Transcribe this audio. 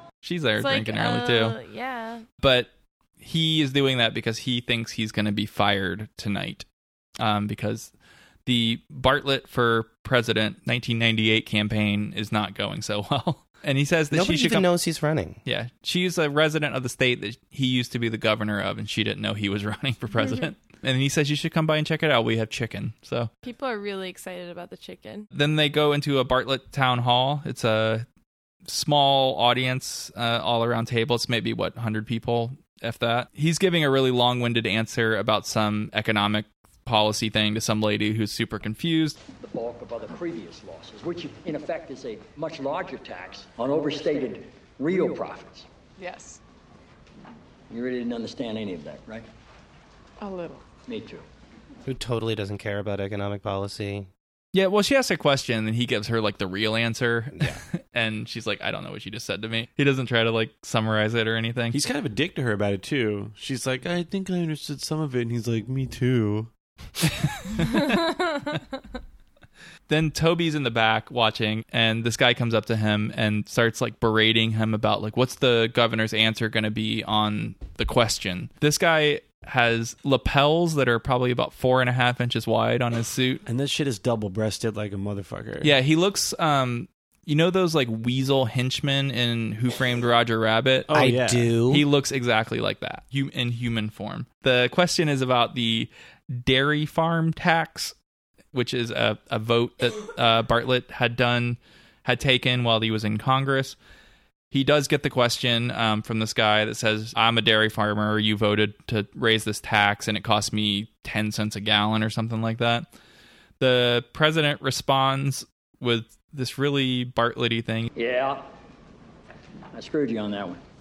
She's there It's like, drinking uh, early too. yeah. But he is doing that because he thinks he's going to be fired tonight. Um, because the Bartlett for president 1998 campaign is not going so well. And he says that Nobody she should even come- knows he's running. Yeah, she's a resident of the state that he used to be the governor of, and she didn't know he was running Mm-hmm. for president. and he says you should come by and check it out. We have chicken. So People are really excited about the chicken. then they go into a Bartlett town hall. It's a small audience, uh, all around table. It's maybe what hundred people, if that. He's giving a really long-winded answer about some economic policy thing to some lady who's super confused. the bulk of other previous losses, which in effect is a much larger tax on overstated real profits. Yes, You really didn't understand any of that, right? a little. Me too. Who totally doesn't care about economic policy? Yeah, well, she asks a question, and he gives her like the real answer. Yeah, and she's like, "I don't know what you just said to me." He doesn't try to like summarize it or anything. He's kind of a dick to her about it too. She's like, I think I understood some of it, and he's like, Me too. then Toby's in the back watching, and this guy comes up to him and starts like berating him about like what's the governor's answer going to be on the question. This guy has lapels that are probably about four and a half inches wide on his suit, and this shit is double breasted like a motherfucker. Yeah, he looks. um you know those like weasel henchmen in Who Framed Roger Rabbit? Oh, I yeah. do. He looks exactly like that hu- in human form. The question is about the dairy farm tax, which is a, a vote that uh, Bartlett had done, had taken while he was in Congress. He does get the question um, from this guy that says, I'm a dairy farmer. You voted to raise this tax and it cost me 10 cents a gallon or something like that. The president responds with this really Bartletty thing. Yeah. I screwed you on that one.